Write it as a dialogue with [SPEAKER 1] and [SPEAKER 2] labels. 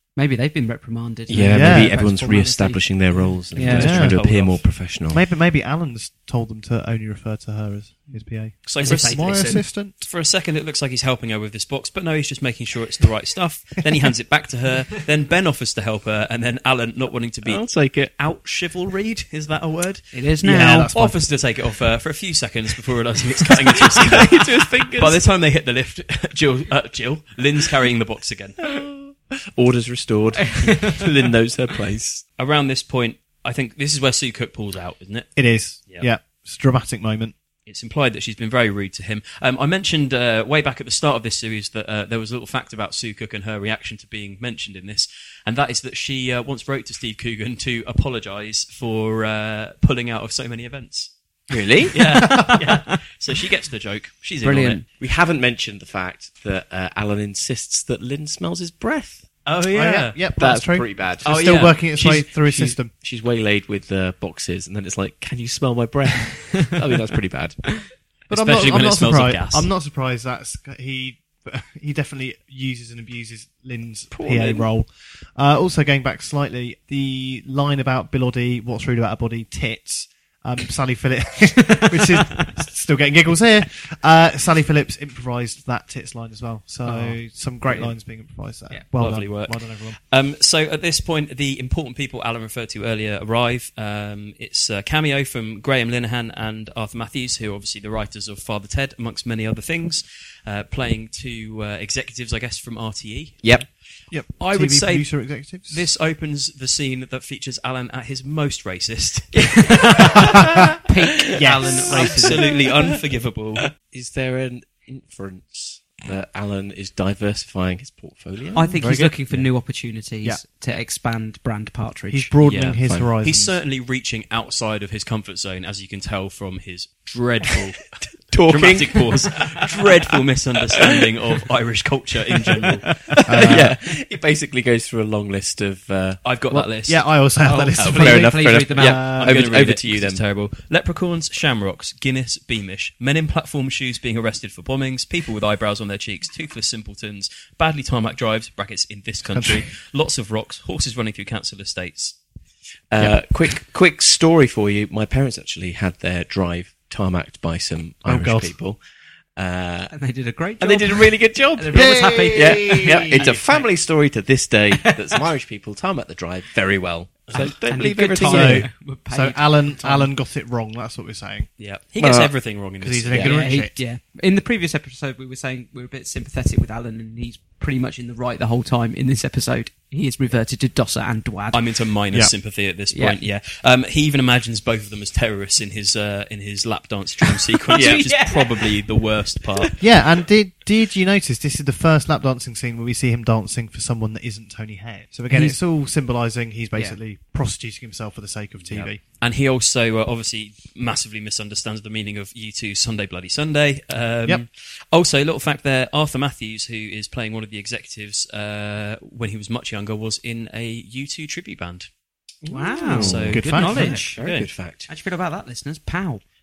[SPEAKER 1] Maybe they've been reprimanded.
[SPEAKER 2] Yeah,
[SPEAKER 3] Yeah.
[SPEAKER 2] maybe
[SPEAKER 3] That's
[SPEAKER 2] everyone's
[SPEAKER 1] formality.
[SPEAKER 2] re-establishing their roles and
[SPEAKER 1] Yeah.
[SPEAKER 2] everyone's
[SPEAKER 3] Yeah.
[SPEAKER 2] trying to
[SPEAKER 4] Hold
[SPEAKER 2] appear
[SPEAKER 4] off.
[SPEAKER 2] more professional.
[SPEAKER 3] Maybe, maybe Alan's told them to only refer to her as his PA.
[SPEAKER 4] So
[SPEAKER 1] As
[SPEAKER 4] for a,
[SPEAKER 1] if they
[SPEAKER 4] s-
[SPEAKER 3] My
[SPEAKER 1] listen.
[SPEAKER 3] assistant.
[SPEAKER 4] for a second, it looks like he's helping her with this box, but no, he's just making sure it's the right stuff. then he hands it back to her. Then Ben offers to help her, and then Alan, not wanting to be
[SPEAKER 2] I'll take it.
[SPEAKER 4] out chivalried, is that a word?
[SPEAKER 1] It is
[SPEAKER 3] Yeah,
[SPEAKER 1] now.
[SPEAKER 3] that's fine.
[SPEAKER 4] offers to take it off her for a few seconds before realizing it's cutting into his finger. By the time they hit the lift, Jill, uh, Jill, Lynn's carrying the box again.
[SPEAKER 2] Orders restored. Lynn knows her place.
[SPEAKER 4] Around this point, I think this is where Sue Cook pulls out, isn't it?
[SPEAKER 3] It is.
[SPEAKER 4] Yeah.
[SPEAKER 3] yeah. It's a dramatic moment.
[SPEAKER 4] it's implied that she's been very rude to him. Um, I mentioned uh, way back at the start of this series that uh, there was a little fact about Sue Cook and her reaction to being mentioned in this, and that is that she uh, once wrote to Steve Coogan to apologise for uh, pulling out of so many events.
[SPEAKER 2] Really?
[SPEAKER 4] So she gets the joke. She's
[SPEAKER 1] Brilliant.
[SPEAKER 2] We haven't mentioned the fact that uh, Alan insists that Lynn smells his breath.
[SPEAKER 4] in on it. Oh
[SPEAKER 3] Oh,
[SPEAKER 4] yeah.
[SPEAKER 3] yeah. Yep,
[SPEAKER 2] That's
[SPEAKER 3] that's, true.
[SPEAKER 2] pretty bad.
[SPEAKER 3] It's
[SPEAKER 4] Oh,
[SPEAKER 3] still
[SPEAKER 4] yeah.
[SPEAKER 3] working its
[SPEAKER 2] She's-
[SPEAKER 3] way through his
[SPEAKER 2] she's-
[SPEAKER 3] system.
[SPEAKER 2] She's waylaid with uh, boxes, and then it's like, "Can you smell my breath?" I mean, that's pretty bad.
[SPEAKER 3] But
[SPEAKER 4] Especially when
[SPEAKER 3] I'm not, I'm
[SPEAKER 4] it
[SPEAKER 3] not
[SPEAKER 4] smells of
[SPEAKER 3] surprised.
[SPEAKER 4] gas.
[SPEAKER 3] I'm not surprised that's he. He definitely uses and abuses Lynn's
[SPEAKER 2] Poor
[SPEAKER 3] PA
[SPEAKER 2] Lynn.
[SPEAKER 3] role. Uh, also, going back slightly, the line about Bilody, what's rude about a body, tits. Um, Sally Phillips, which is still getting giggles here. Uh, Sally Phillips improvised that tits line as well. So some great lines being improvised there. well
[SPEAKER 4] Ah, lovely
[SPEAKER 3] done.
[SPEAKER 4] work.
[SPEAKER 3] Well done, everyone.
[SPEAKER 4] Um, so at this point, the important people Alan referred to earlier arrive. Um, it's a cameo from Graham Linehan and Arthur Matthews, who are obviously the writers of Father Ted, amongst many other things, uh, playing two uh, executives, I guess, from E. RTE.
[SPEAKER 2] Yep.
[SPEAKER 3] Yep.
[SPEAKER 4] I
[SPEAKER 3] TV
[SPEAKER 4] would say
[SPEAKER 3] producer executives.
[SPEAKER 4] This opens the scene that features Alan at his most racist.
[SPEAKER 1] Peak Alan racism.
[SPEAKER 4] Absolutely unforgivable.
[SPEAKER 2] Is there an inference that Alan is diversifying his portfolio?
[SPEAKER 1] I think
[SPEAKER 3] Very
[SPEAKER 1] he's
[SPEAKER 3] good.
[SPEAKER 1] looking for new opportunities
[SPEAKER 3] Yeah.
[SPEAKER 1] to expand brand Partridge.
[SPEAKER 3] he's broadening
[SPEAKER 4] Yeah,
[SPEAKER 3] his
[SPEAKER 2] fine.
[SPEAKER 3] horizons.
[SPEAKER 4] He's certainly reaching outside of his comfort zone, as you can tell from his dreadful talking.
[SPEAKER 2] Dramatic pause.
[SPEAKER 4] Dreadful misunderstanding of Irish culture in general.
[SPEAKER 2] yeah, it basically goes through a long list of. Uh,
[SPEAKER 4] I've got that list.
[SPEAKER 3] Yeah, I also have that list.
[SPEAKER 2] oh,
[SPEAKER 3] of
[SPEAKER 2] fair enough.
[SPEAKER 1] please
[SPEAKER 2] fair
[SPEAKER 1] read
[SPEAKER 2] enough.
[SPEAKER 1] them out.
[SPEAKER 2] Yeah,
[SPEAKER 4] I'm
[SPEAKER 2] over,
[SPEAKER 4] gonna read
[SPEAKER 2] over
[SPEAKER 4] it
[SPEAKER 2] to you
[SPEAKER 4] 'cause
[SPEAKER 2] then.
[SPEAKER 4] it's terrible. Leprechauns, shamrocks, Guinness, Beamish, men in platform shoes being arrested for bombings, people with eyebrows on their cheeks, toothless simpletons, badly tarmac drives (brackets in this country), lots of rocks, horses running through council estates.
[SPEAKER 2] Uh, Quick, quick story for you. My parents actually had their drive tarmacked by some Irish
[SPEAKER 3] Oh, God.
[SPEAKER 2] people, uh,
[SPEAKER 1] and they did a great job.
[SPEAKER 2] and they did a really good job.
[SPEAKER 1] Everyone was happy.
[SPEAKER 2] Yeah, yeah. It's a family story to this day that some Irish people tarmac the drive very well. So don't
[SPEAKER 1] and
[SPEAKER 2] believe
[SPEAKER 1] good
[SPEAKER 2] everything.
[SPEAKER 1] time.
[SPEAKER 2] you
[SPEAKER 3] So,
[SPEAKER 2] hear.
[SPEAKER 1] We're paid
[SPEAKER 3] so Alan, Alan got it wrong. That's what we're saying.
[SPEAKER 4] Yeah, he gets
[SPEAKER 2] Well,
[SPEAKER 4] everything wrong in this.
[SPEAKER 3] Because he's an
[SPEAKER 2] Yeah.
[SPEAKER 3] ignorant
[SPEAKER 1] Yeah, he-
[SPEAKER 3] shit.
[SPEAKER 1] yeah. In the previous episode, we were saying we are a bit sympathetic with Alan, and he's pretty much in the right the whole time. In this episode, he is reverted to Dosser and Dwad.
[SPEAKER 4] I'm into minor
[SPEAKER 3] Yeah.
[SPEAKER 4] sympathy at this
[SPEAKER 1] Yeah.
[SPEAKER 4] point. Yeah, Um, he even imagines both of them as terrorists in his uh, in his lap dance dream sequence,
[SPEAKER 1] Yeah.
[SPEAKER 4] which is
[SPEAKER 1] Yeah.
[SPEAKER 4] probably the worst part.
[SPEAKER 3] Yeah, and did did you notice this is the first lap dancing scene where we see him dancing for someone that isn't Tony Hare? So again,
[SPEAKER 1] He's-
[SPEAKER 3] it's all symbolising he's basically prostituting himself for the sake of TV.
[SPEAKER 4] And he also uh, obviously massively misunderstands the meaning of U2's Sunday Bloody Sunday. Um,
[SPEAKER 3] Yep.
[SPEAKER 4] Also, a little fact there Arthur Matthews, who is playing one of the executives uh, when he was much younger, was in a U2 tribute band.
[SPEAKER 1] wow,
[SPEAKER 4] So
[SPEAKER 3] good fact.
[SPEAKER 1] knowledge.
[SPEAKER 2] Very good fact.
[SPEAKER 1] How do you feel about that, listeners? Pow.